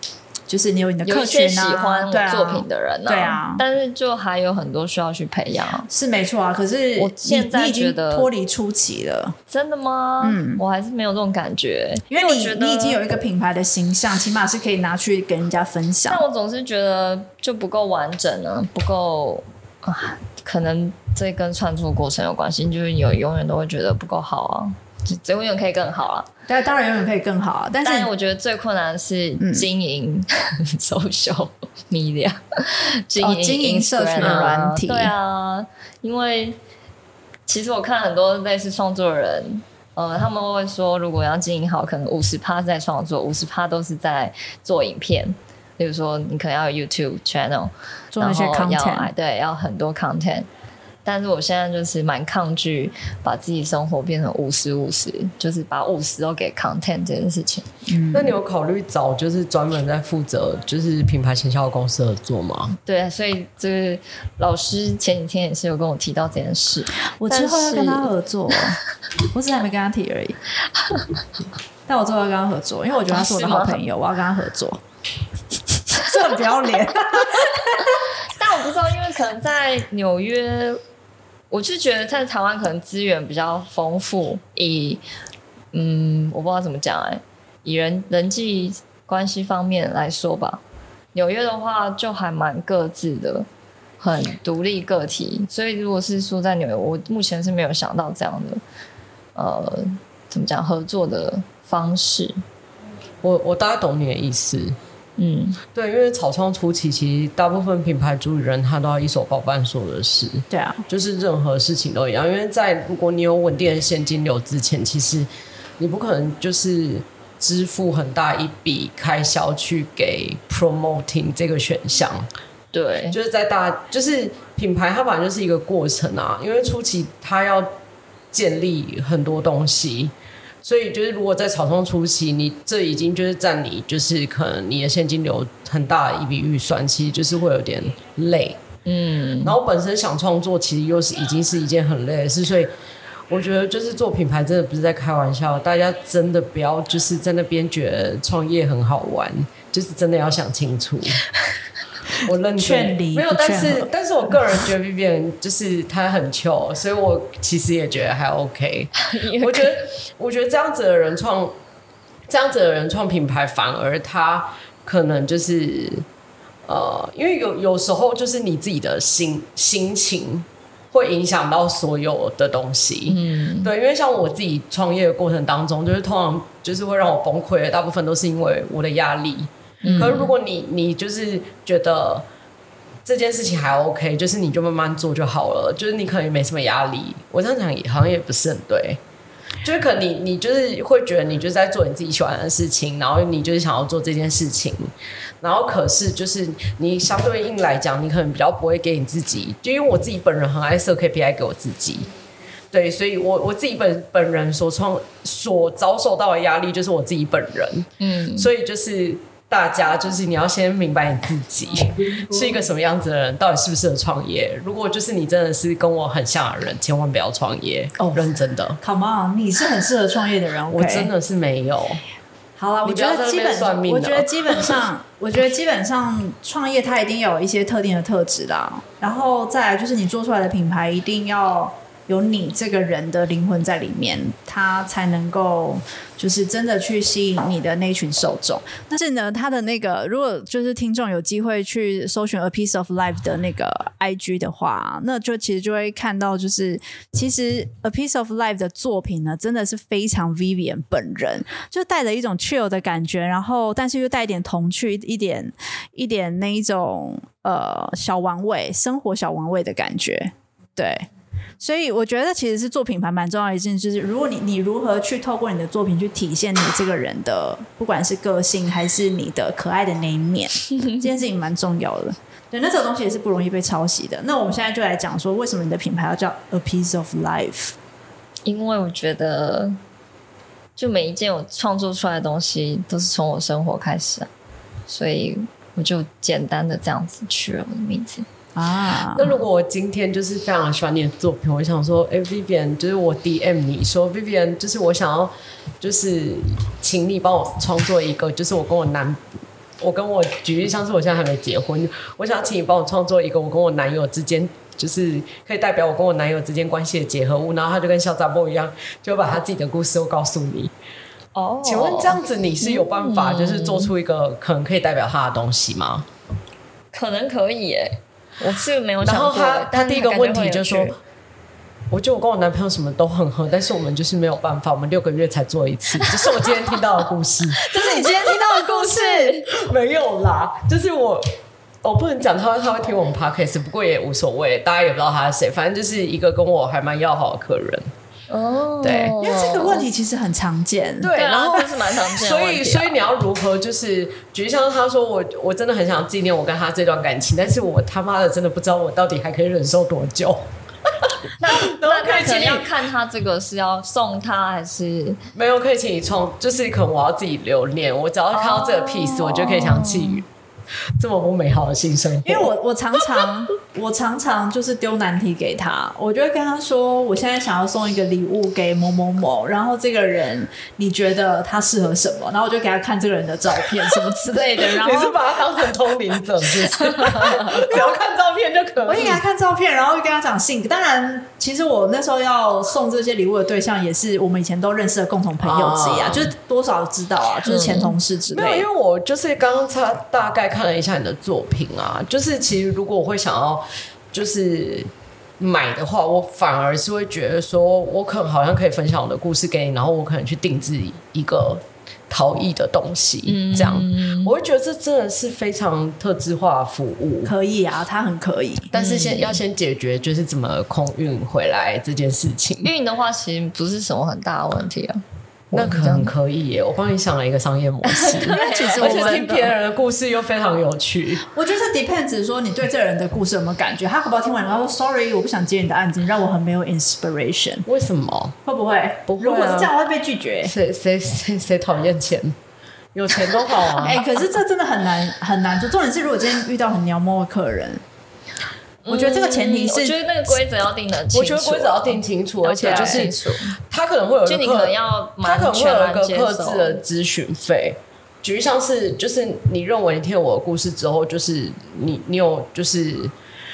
就是你有你的有客一群些啊，喜欢对我啊作品的人对啊但是就还有很多需要去培养啊。是没错啊。可是我你现在你已觉经得脱离初期了，真的吗？嗯我还是没有这种感觉，因为我你觉得你已经有一个品牌的形象，起码是可以拿去给人家分享但。我总是觉得就不够完整啊，不够啊，可能这跟创作过程有关系，就是有永远都会觉得不够好啊，只只永远可以更好啊。但当然永远可以更好啊，但但是是我觉得最困难的是嗯经营 social media，经营、哦经营社群 Instagram 啊软体对啊，因为其实我看很多类似创作人。呃，他们会说，如果要经营好，可能五十趴在创作，五十趴都是在做影片。比如说，你可能要有 YouTube channel，做那些然后要哎 content，对，要很多 content。但是我现在就是蛮抗拒把自己生活变成五十五十，就是把五十都给 content 这件事情。嗯那你有考虑找就是专门在负责就是品牌行销的公司合作吗？对，所以就是老师前几天也是有跟我提到这件事，我之后要但是跟他合作，我只是还没跟他提而已。但我之后要跟他合作，因为我觉得他是我的好朋友，我要跟他合作。 这很不要脸，但我不知道，因为可能在纽约，我就觉得在台湾可能资源比较丰富，以嗯，我不知道怎么讲哎、以人人际关系方面来说吧，纽约的话就还蛮各自的，很独立个体，所以如果是说在纽约，我目前是没有想到这样的，呃，怎么讲合作的方式，我我大概懂你的意思。嗯，对，因为草创初期，其实大部分品牌主理人他都要一手包办所有的事，对啊，就是任何事情都一样。因为在如果你有稳定的现金流之前，其实你不可能就是支付很大一笔开销去给 promoting 这个选项。对，就是在大，就是品牌它本来就是一个过程啊，因为初期它要建立很多东西，所以就是如果在草创初期，你这已经就是占你就是可能你的现金流很大的一笔预算，其实就是会有点累。嗯，然后本身想创作，其实又是已经是一件很累的事，所以我觉得就是做品牌真的不是在开玩笑，大家真的不要就是在那边觉得创业很好玩，就是真的要想清 楚。我认真劝离没有不，但劝是和但是我个人觉得 Vivian 就是他很糗，所以我其实也觉得还 OK。因我为觉得，我觉得这样子的人创，这样子的人创品牌，反而他可能就是呃，因为有有时候就是你自己的心心情会影响到所有的东西。嗯，对，因为像我自己创业的过程当中，就是通常就是会让我崩溃的，大部分都是因为我的压力。可是如果你你就是觉得这件事情还 OK，就是你就慢慢做就好了，就是你可能也没什么压力。我这样讲也好像也不是很对，就是可能你你就是会觉得你就是在做你自己喜欢的事情，然后你就是想要做这件事情，然后可是就是你相对应来讲，你可能比较不会给你自己，就因为我自己本人很爱设 KPI 给我自己。对，所以我我自己本本人所创所遭受到的压力，就是我自己本人。嗯，所以就是大家就是你要先明白你自己是一个什么样子的人，到底适不适合创业。如果就是你真的是跟我很像的人，千万不要创业。哦认真的， Come on，你是很适合创业的人，我真的的是没有。好啊了。我你不觉要得在那基边本算上，命了我觉得基 本上，我觉得基本上创业它一定要有一些特定的特质啦。然后再来就是你做出来的品牌一定要有你这个人的灵魂在里面，它才能够就是真的去吸引你的那一群受众。但是呢，他的那个如果就是听众有机会去搜寻 A Piece of Life 的那个 IG 的话，那就其实就会看到，就是其实 A Piece of Life 的作品呢，真的是非常 Vivian 本人，就带着一种 chill 的感觉，然后但是又带一点童趣，一点一点那一种呃小玩味，生活小玩味的感觉，对。所以我觉得其实是做品牌蛮重要的一件事，就是如果你你如何去透过你的作品去体现你这个人的，不管是个性还是你的可爱的那 一面，这件事情蛮重要的。对，那这个东西也是不容易被抄袭的。那我们现在就来讲说，为什么你的品牌要叫 A Piece of Life？因为我觉得，就每一件我创作出来的东西都是从我生活开始啊，所以我就简单的这样子取了我的名字。啊那如果我今天就是非常喜欢你的作品，我想说，哎、v i v i a n 就是我 DM 你说，Vivian，就是我想要，就是请你帮我创作一个，就是我跟我男，我跟我举例，像是我现在还没结婚，我想请你帮我创作一个我跟我男友之间。就是可以代表我跟我男友之间关系的结合物，然后他就跟小杂波一样，就把他自己的故事都告诉你。哦请问这样子你是有办法，就是做出一个可能可以代表他的东西吗？可能可以耶、我是没有想然过后的。他他但第一个感觉问会题有就说趣，我觉得我跟我男朋友什么都很合，但是我们就是没有办法，我们六个月才做一 次，这是我今天听到的故事。这是你今天听到的故事。 没有啦，就是我。我不能讲他，他会听我们 podcast，不过也无所谓，大家也不知道他是谁，反正就是一个跟我还蛮要好的客人。哦，对因为这个问题其实很常见。对，对啊然后这是蛮常见的所问以题啊所以你要如何就是，举例像是他说我我真的很想纪念我跟他这段感情，但是我他妈的真的不知道我到底还可以忍受多久。那然后那可以可请能你要看他这个是要送他还是没有，可以请你创，就是可能我要自己留念。我只要看到这个哦 piece，、我就可以想起这么不美好的新生活。因为我我常常我常常就是丢难题给他，我就会跟他说，我现在想要送一个礼物给某某某，然后这个人你觉得他适合什么？然后我就给他看这个人的照片什么之 类的，然你是后。把它当成通灵者， 是不是？只要看照片就可我就以给。他看照片，然后就跟他讲性格。当然，其实我那时候要送这些礼物的对象也是我们以前都认识的共同朋友之一啊，哦就是多少知道啊，就是前同事之没有，类因的。为我就是刚刚他大概看了一下你的作品啊，就是其实如果我会想要就是买的话，我反而是会觉得说，我可能好像可以分享我的故事给你，然后我可能去定制一个陶艺的东西，这样，我会觉得这真的是非常特制化的服务。可以啊，他很可以。但是先要先解决就是怎么空运回来这件事情，运的话，其实不是什么很大的问题啊。那可能可以耶。我帮你想了一个商业模式， 那其实我而且们听别人的故事又非常有趣。我觉得这 depends 说你对这个人的故事有没有感觉，他可不好听完然后说 sorry，我不想接你的案子，你让我很没有 inspiration，为什么？会 不会？不会啊如果是这样，我会被拒欸绝。谁谁谁谁讨厌钱？有钱都好 啊。哎、可是这真的很难很难做。重点是，如果今天遇到很鸟摸的客人，我觉得这个前提嗯我是觉得那个规则要定的，我觉得规则要定清楚，而且就对啊是他可能会有一就个你客可能要他蛮可能会全有一然个接克受制的咨询费。举例像是，就是你认为你听了我的故事之后，就是你你有就是